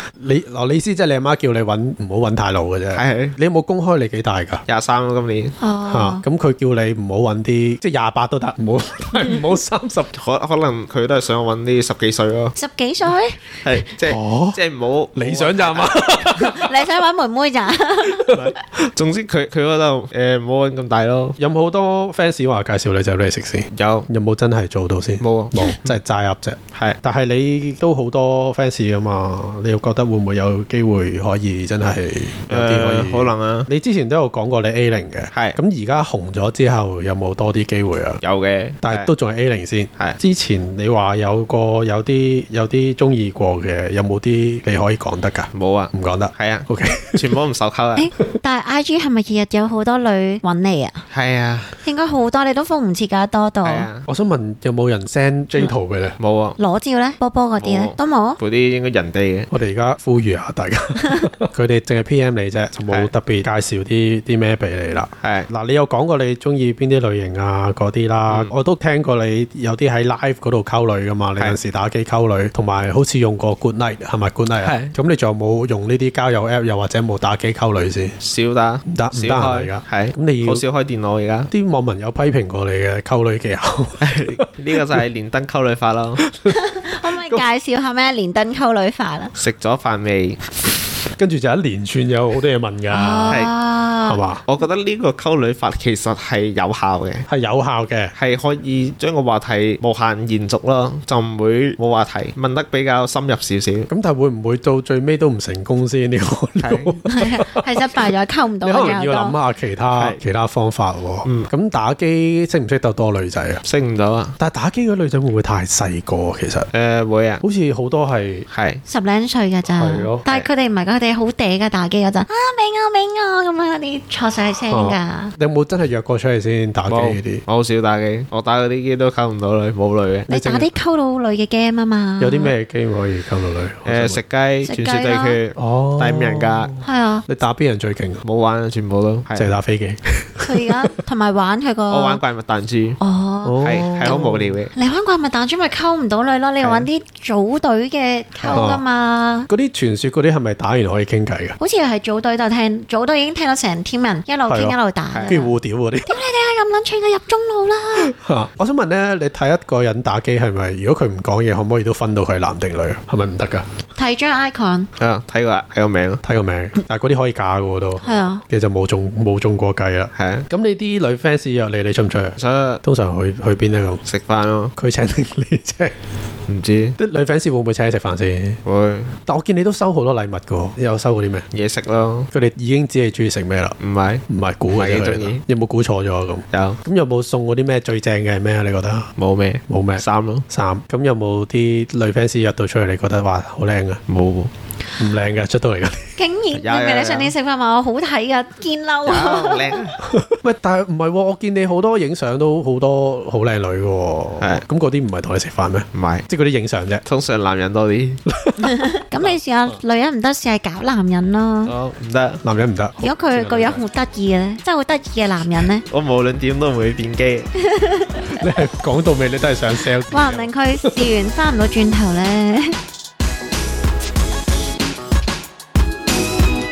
你嗱，你意思即係你阿媽叫你揾唔好揾太老嘅啫。係你有冇公開你幾大㗎？廿三咯，今年嚇哦，咁佢叫你唔好揾啲即係廿八都得， 唔好唔好三十。可可能佢都係想揾啲十幾歲咯，十幾歲？係 即係、哦即係唔好理。想咋嘛？你想揾妹妹咋？總之佢佢嗰度誒唔好揾咁大咯。 有冇好多 fans 話介紹你仔俾你食先？有有冇真係做到先？冇啊？冇，真係齋噏啫。係但係你都好多 fans 噶嘛，你又覺得會唔會有機會可以真係有啲可誒以？可能啊，你之前都有講過你 A 零嘅，係咁而家紅咗之後有冇多啲機會啊？有嘅，但係都仲係 A 零先。係之前你話有個有啲有啲中意過嘅，有冇啲你可以講得㗎？冇啊唔，講得。係 啊， OK，全部都唔受溝啊，誒，但係 I G 係咪日日有好多女揾你啊？係啊，應該好多，你都封唔切㗎，多到係。啊，我想問有冇人 send J 圖俾你？冇啊，裸照咧，波波嗰啲咧冇都 冇。嗰啲應該人哋嘅。我哋而家呼籲 下大家，佢哋淨係 P.M 你啫，就冇係特別介紹啲啲咩俾你啦。係嗱，你有講過你中意邊啲類型啊嗰啲啦，我都聽過你有啲喺 live 嗰度溝女噶嘛，你有係陣時打機溝女，同埋好似用過 Good Night 係咪 Good Night 啊係？咁你仲有冇用呢啲交友 app，又或者冇打機溝女先？少打，唔得唔得少閒啊而開家係咁你要，好少開電腦而家 啲網民有批評過你嘅 溝女技巧，呢個就係連登溝女法咯。可唔可以介紹下咩連登溝女啊法啦？食咗飯未？跟住就一連串有好多嘢問㗎，係哦，嘛？我覺得呢個溝女法其實係有效嘅，係有效嘅。係可以將個話題無限延續咯，就唔會冇話題，問得比較深入少少。咁但係會唔會到最尾都唔成功先？呢個呢個係係啊係失敗咗，溝唔到你可能嘅要有諗啊多。下其他係其他方法喎。嗯咁打機識唔識得多女仔啊？識唔到啊？但係打機嗰女仔會唔會太細個啊？其實誒、會啊，好似好多係係十零歲㗎咋係咯，但係佢哋唔係㗎，佢哋好嗲㗎打機嗰陣，啊俾我俾我咁樣嗰啲錯晒聲㗎。你有冇真係約過出去先打機嗰冇啲？，我好少打機，我打嗰啲機都溝唔到女，冇女嘅。你打啲溝到女嘅 game 啊嘛。有啲？咩 game 可以溝到女？誒、食雞、食雞傳説對決、哦第五人格，係啊，你打邊人最勁啊？冇玩啊，全部都就係係。打飛機。佢而家同埋玩 佢個。我玩怪物彈珠，哦。哦係係好無聊嘅。你玩怪物彈珠咪溝唔到女咯？你要揾啲組隊嘅溝㗎嘛。嗰啲傳說嗰啲係咪打完可以傾偈好似係組隊就聽，組隊已經聽到成 team 人一路係傾咯一路打㗎嘅？啦。跟住互屌嗰啲。屌你哋啊！咁撚串嘅入中路啦！嚇 我想問咧，你睇一個人打機係咪？如果佢唔講嘢，可唔可以都分到佢係男定女啊？係咪唔得㗎？睇張 icon 啊，睇過啊睇個名咯，睇個名，但係嗰啲可以假嘅喎都。係啊，其實就冇中冇中過計啦。係啊，咁你啲女 fans 約你，你出唔出啊？所以通常去去邊咧咁？食飯咯，佢請定你 啫，唔知啲女 fans 會唔會請你食飯先？會但我見你都收好多禮物嘅喎，你有收過啲咩？嘢食咯，佢哋已經知你中意食咩啦，唔係唔係估嘅係啫佢哋中意有冇估錯咗啊咁？有咁有冇送嗰啲咩最正嘅係咩啊？你覺得冇咩冇咩衫咯，衫？咁有冇啲女 fans 約到出嚟？你覺得哇好靚啊？冇喎唔靚嘅出到嚟嘅。 竟然有有你明你上年食飯話我好睇噶，堅嬲啊！有靚喂，但係唔係喎？我見你好多影相都好多好靚女嘅喎。係咁嗰啲唔係同你食飯咩？唔係，即係嗰啲影相啫。通常男人多啲，咁你試下女人唔得，試下搞男人咯。哦唔得，男人唔得。 如果佢個樣好得意嘅咧，真係好得意嘅男人咧，我無論點都唔會變基，你係講到尾，你都係想 sell 自己。話唔定佢試完翻唔到轉頭咧。